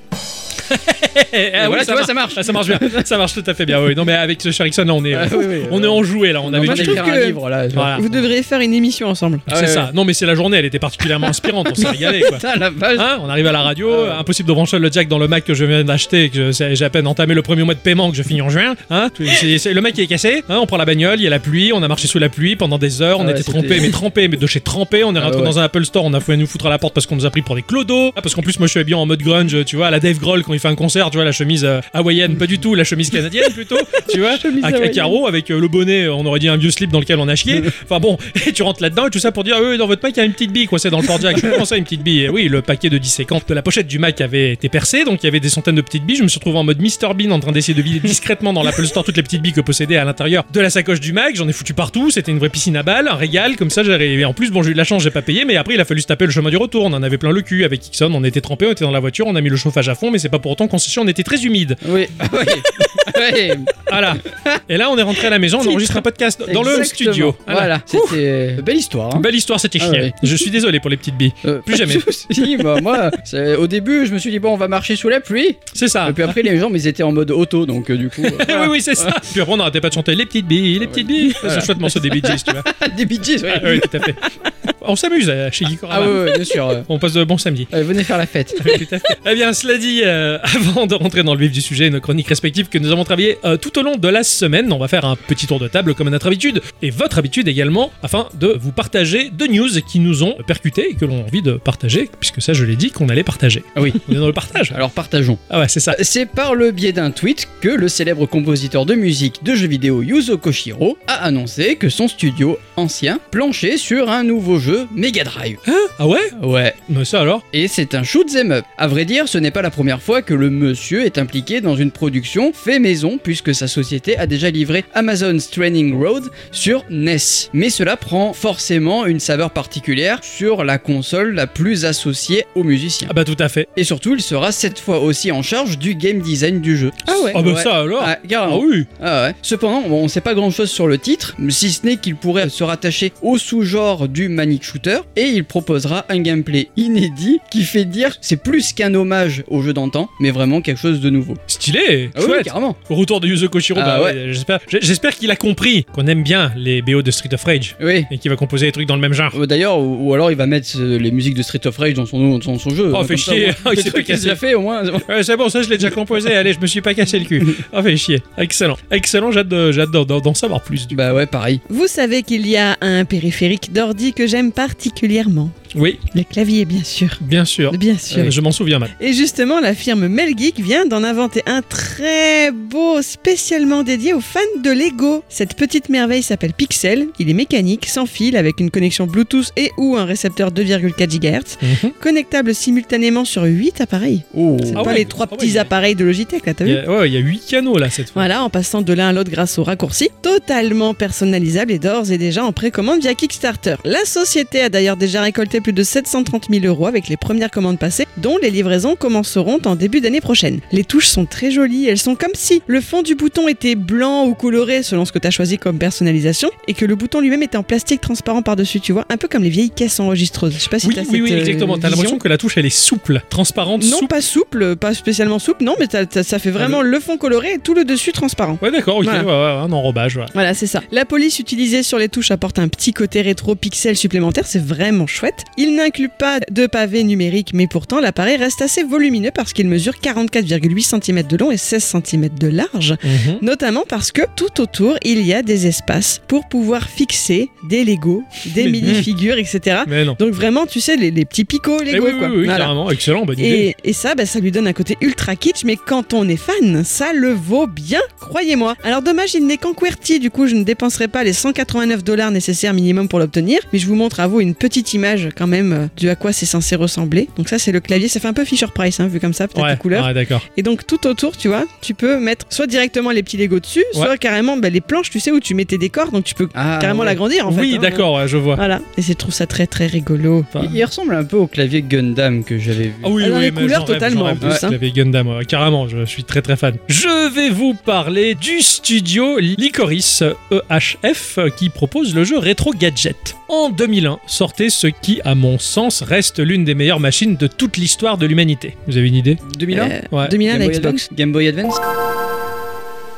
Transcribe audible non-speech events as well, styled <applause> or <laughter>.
Eh, ah Et oui, voilà, tu vois, marche. ça marche. Ah, ça marche bien, ça marche tout à fait bien. Oui, non, mais avec ce Sherrickson, là, on est, Ah, oui, oui, Eh on est euh, enjoué là. On on avait va une- je trouve écrire un que- livre là. Voilà. Vous devriez faire une émission ensemble. Ah, C'est ouais, ça. ouais. Non, mais c'est la journée, elle était particulièrement inspirante. On s'est régalé, quoi. <laughs> Putain, la vache. Hein, on arrive à la radio, Ah ouais. impossible de brancher le jack dans le Mac que je viens d'acheter, et que je- j'ai à peine entamé le premier mois de paiement que je finis en juin. Hein, tu- c'est- c'est- le Mac il est cassé, hein, on prend la bagnole, il y a la pluie, on a marché sous la pluie pendant des heures, on Ah ouais, était c'était- trempés, mais trempés, mais de chez trempés, on est Ah rentré ouais. dans un Apple Store, on a failli nous foutre à la porte parce qu'on nous a pris pour des clodos, Ah, parce qu'en plus moi je suis habillé en mode grunge, tu vois, à la Dave Grohl quand il il fait un concert, tu vois, la chemise euh, hawaïenne, pas du tout, la chemise canadienne plutôt, tu vois, Chemise à, à hawaïenne. carreaux avec euh, le bonnet, euh, on aurait dit un vieux slip dans lequel on a chié. Enfin bon, et tu rentres là-dedans et tout ça pour dire, euh, dans votre Mac, il y a une petite bille coincée dans le porte-jack. Je pense à une petite bille. Et oui, le paquet de disséquantes de la pochette du Mac avait été percé, donc il y avait des centaines de petites billes. Je me suis retrouvé en mode Mr Bean en train d'essayer de <laughs> vider discrètement dans l'Apple Store toutes les petites billes que possédait à l'intérieur de la sacoche du Mac. J'en ai foutu partout. C'était une vraie piscine à balles, un régal. Comme ça, j'arrivais. En plus, bon, j'ai eu de la chance, j'ai pas payé, mais après, il a fallu se taper le chemin du retour. On en avait plein le cul avec Ixon. On était trempés, on était dans la voiture, on a mis le chauffage à fond, mais c'est pas pour autant qu'on s'est chié, on était très humide. Oui, <laughs> oui, oui. Voilà. <laughs> Et là, on est rentré à la maison, on enregistre un podcast dans le Exactement. studio. Voilà. Voilà, c'était une belle histoire. hein. Belle histoire, c'était Ah chiant. ouais. Je suis désolé pour les petites billes. Euh, plus pas de <laughs> jamais. souci, bah, moi, c'est- au début, je me suis dit, bon, on va marcher sous la pluie. C'est ça. <laughs> Et puis après, les gens, mais ils étaient en mode auto, donc euh, du coup. euh, Eh oui, oui, c'est ça. Puis après, on n'arrêtait pas de chanter les petites billes, les petites billes. Voilà. C'est chouette morceau des Bee Gees, tu vois. <laughs> des Bee Gees, ouais. Ah oui, tout à fait. On s'amuse euh, chez Geekorama. Ah ouais, ouais, bien sûr. euh. On passe de bons samedis. Allez, venez faire la fête. Oui, tout à fait. Eh bien, cela dit, euh, <laughs> avant de rentrer dans le vif du sujet, nos chroniques respectives que nous avons travaillées euh, tout au long de la semaine, on va faire un petit tour de table comme à notre habitude, et votre habitude également, afin de vous partager deux news qui nous ont percuté et que l'on a envie de partager, puisque ça, je l'ai dit qu'on allait partager. <laughs> Ah oui. On est dans le partage. Alors partageons. Ah ouais, c'est ça. C'est par le biais d'un tweet que le célèbre compositeur de musique de jeux vidéo Yuzo Koshiro a annoncé que son studio ancien planchait sur un nouveau jeu Mega Drive. Ah ouais Ouais. Mais ça alors Et c'est un shoot 'em up. À vrai dire, ce n'est pas la première fois que le monsieur est impliqué dans une production fait maison, puisque sa société a déjà livré Amazon's Training Road sur NES. Mais cela prend forcément une saveur particulière sur la console la plus associée aux musiciens. Ah bah tout à fait. Et surtout, il sera cette fois aussi en charge du game design du jeu. Ah ouais. Ah bah Ouais. ça alors Ah, Ah carrément. oui Ah ouais. Cependant, bon, on ne sait pas grand chose sur le titre, si ce n'est qu'il pourrait se rattacher au sous-genre du Manic Shooter, et il proposera un gameplay inédit qui fait dire c'est plus qu'un hommage au jeu d'antan, mais vraiment quelque chose de nouveau. Stylé Ah oui, Chouette carrément. Retour de Yuzo Koshiro, Ah bah ouais, j'espère, j'- j'espère qu'il a compris qu'on aime bien les BO de Street of Rage Oui. et qu'il va composer des trucs dans le même genre. Euh, D'ailleurs, ou, ou alors il va mettre euh, les musiques de Street of Rage dans son, dans son jeu. Oh, fait Comme ça, chier. au moins, Il le s'est truc pas qu'il cassé. a fait au moins. Ouais, Euh, c'est bon, ça je l'ai déjà composé, allez, je me suis pas cassé le cul. Ah, fait chier. Excellent, excellent, j'ai hâte de- j'ai hâte d'en- d'en d'en savoir plus. Du... Bah ouais, pareil. Vous savez qu'il y a un périphérique d'ordi que j'aime particulièrement. Oui, Le clavier, bien sûr. bien sûr. Bien sûr. Euh, Je m'en souviens mal. Et justement, la firme Melgeek vient d'en inventer un très beau, spécialement dédié aux fans de Lego. Cette petite merveille s'appelle Pixel. Il est mécanique, sans fil, avec une connexion Bluetooth et ou un récepteur 2,4 GHz, Mhm. connectable simultanément sur 8 appareils. Oh. C'est Ah pas ouais. les trois Ah ouais, petits mais- appareils de Logitech, là, t'as Il vu y a- ouais, il y a huit canaux là cette fois. Voilà, en passant de l'un à l'autre grâce aux raccourcis, totalement personnalisable et d'ores et déjà en précommande via Kickstarter. La société a d'ailleurs déjà récolté plus de 730 000 euros avec les premières commandes passées, dont les livraisons commenceront en début d'année prochaine. Les touches sont très jolies, elles sont comme si le fond du bouton était blanc ou coloré selon ce que tu as choisi comme personnalisation, et que le bouton lui-même était en plastique transparent par-dessus, tu vois, un peu comme les vieilles caisses enregistreuses. Je sais pas si Oui, t'as oui, oui, cette, euh, exactement. T'as vision. l'impression que la touche elle est souple, transparente, Non, souple. pas souple, pas spécialement souple, non, mais t'as- t'as- ça fait Ah, vraiment le fond coloré et tout le dessus transparent. Ouais, d'accord, ok, Voilà. ouais, ouais, un enrobage, voilà. Voilà, c'est ça. La police utilisée sur les touches apporte un petit côté rétro pixel supplémentaire, c'est vraiment chouette. Il n'inclut pas de pavé numérique, mais pourtant l'appareil reste assez volumineux parce qu'il mesure 44,8 cm de long et 16 cm de large, Mhm. notamment parce que tout autour, il y a des espaces pour pouvoir fixer des Lego, des Mais- mini-figures, etc. Mais non. Donc vraiment, tu sais, les, les petits picots Eh Lego, oui, oui, quoi. oui, Voilà. carrément, excellent, bonne idée. Et, et ça, bah, ça lui donne un côté ultra kitsch, mais quand on est fan, ça le vaut bien, croyez-moi. Alors dommage, il n'est qu'en QWERTY, du coup je ne dépenserai pas les 189 dollars nécessaires minimum pour l'obtenir, mais je vous montre à vous une petite image quand même euh, de à quoi c'est censé ressembler. Donc ça c'est le clavier, ça fait un peu Fisher Price, hein, vu comme ça, peut-être les Ouais, couleurs. ouais, d'accord. Et donc tout autour, tu vois, tu peux mettre soit directement les petits Lego dessus, soit carrément bah, les planches, tu sais, où tu mets tes décors, donc tu peux Ah, carrément ouais. l'agrandir en fait. oui, hein. d'accord, ouais, je vois. Voilà, et c'est- je trouve ça très très rigolo. Enfin, Il, il ressemble un peu au clavier Gundam que j'avais vu. Ah oui, Ah, dans oui, les mais couleurs j'en rêve, totalement, j'en rêve de en plus, ce hein. clavier Gundam, ouais, carrément, je suis très très fan. Je vais vous parler du studio Licoris EHF euh, qui propose le jeu Retro Gadget. En 2001 sortait ce qui, à mon sens, reste l'une des meilleures machines de toute l'histoire de l'humanité. Vous avez une idée 2001 Euh, Ouais. 2001 Eh, Game la Boy Xbox. Advance Game Boy Advance